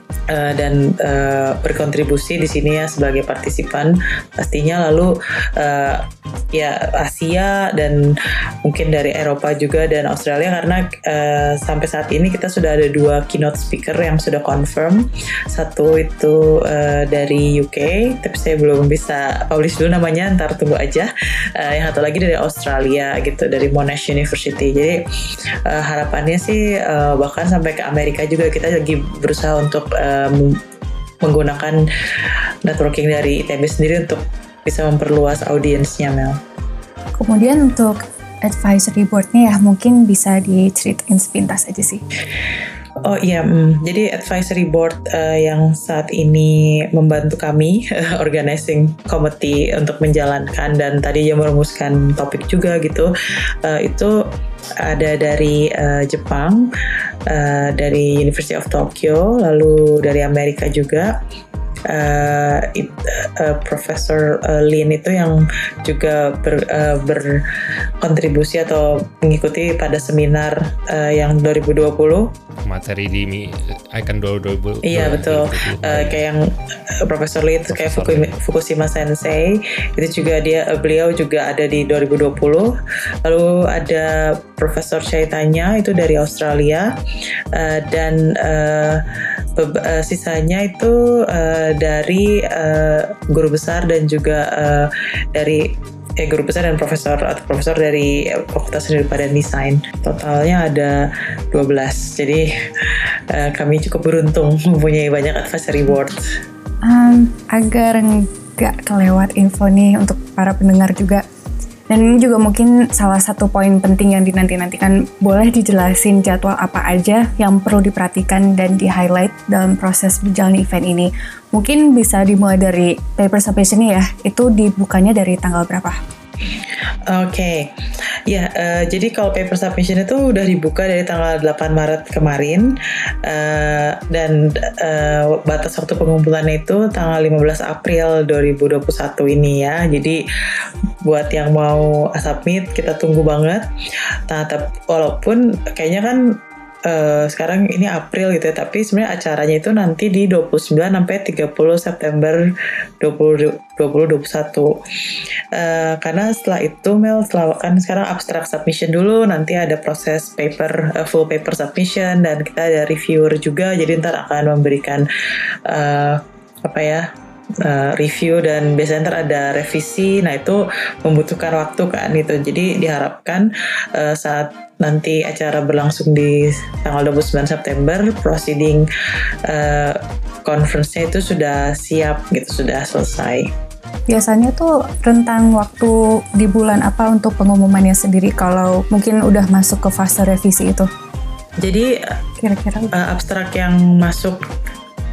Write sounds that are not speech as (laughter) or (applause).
uh, dan uh, berkontribusi di sini ya sebagai partisipan pastinya. Lalu uh, ya Asia dan mungkin dari Eropa juga dan Australia karena uh, sampai saat ini kita sudah ada dua keynote speaker yang sudah confirm. Satu itu uh, dari UK tapi saya belum bisa publish dulu namanya ntar tunggu aja. Uh, yang satu lagi dari Australia gitu dari Monash University. Jadi uh, harapannya sih uh, bahkan sampai ke Amerika juga kita lagi berusaha untuk um, menggunakan networking dari ITB sendiri untuk bisa memperluas audiensnya Mel. Kemudian untuk advisory boardnya ya mungkin bisa diceritain sepintas aja sih. Oh iya, mm, jadi advisory board uh, yang saat ini membantu kami (laughs) organizing committee untuk menjalankan dan tadi dia merumuskan topik juga gitu, uh, itu ada dari uh, Jepang, uh, dari University of Tokyo, lalu dari Amerika juga, uh, it, uh, Profesor uh, Lin itu yang juga ber, uh, berkontribusi atau mengikuti pada seminar uh, yang 2020 materi di Icon 2020 iya betul. Uh, kayak yang Profesor Lin itu kayak Fukushima, Fukushima Sensei. Itu juga dia uh, beliau juga ada di 2020 lalu ada Profesor Chaitanya itu dari Australia. Uh, dan uh, uh, sisanya itu uh, dari uh, guru besar dan juga uh, dari eh, guru besar dan profesor atau profesor dari Fakultas Seni Rupa dan Desain. Totalnya ada 12. Jadi uh, kami cukup beruntung (laughs) mempunyai banyak advisory board. Um, agar nggak kelewat info nih untuk para pendengar juga dan ini juga mungkin salah satu poin penting yang dinanti-nantikan. Boleh dijelasin jadwal apa aja yang perlu diperhatikan dan di-highlight dalam proses berjalan event ini. Mungkin bisa dimulai dari paper submission ya, itu dibukanya dari tanggal berapa? Oke, okay. ya uh, jadi kalau paper submission itu udah dibuka dari tanggal 8 Maret kemarin uh, dan uh, batas waktu pengumpulannya itu tanggal 15 April 2021 ini ya. Jadi buat yang mau submit kita tunggu banget. Nah, walaupun kayaknya kan uh, sekarang ini April gitu ya, tapi sebenarnya acaranya itu nanti di 29 sampai 30 September 20, 2021. Uh, karena setelah itu Mel setelah kan sekarang abstract submission dulu, nanti ada proses paper uh, full paper submission dan kita ada reviewer juga, jadi ntar akan memberikan uh, apa ya uh, review dan biasanya ntar ada revisi. Nah itu membutuhkan waktu kan gitu. Jadi diharapkan uh, saat nanti acara berlangsung di tanggal 29 September proceeding uh, conference-nya itu sudah siap gitu sudah selesai. Biasanya tuh rentang waktu di bulan apa untuk pengumumannya sendiri kalau mungkin udah masuk ke fase revisi itu? Jadi kira-kira uh, abstrak yang masuk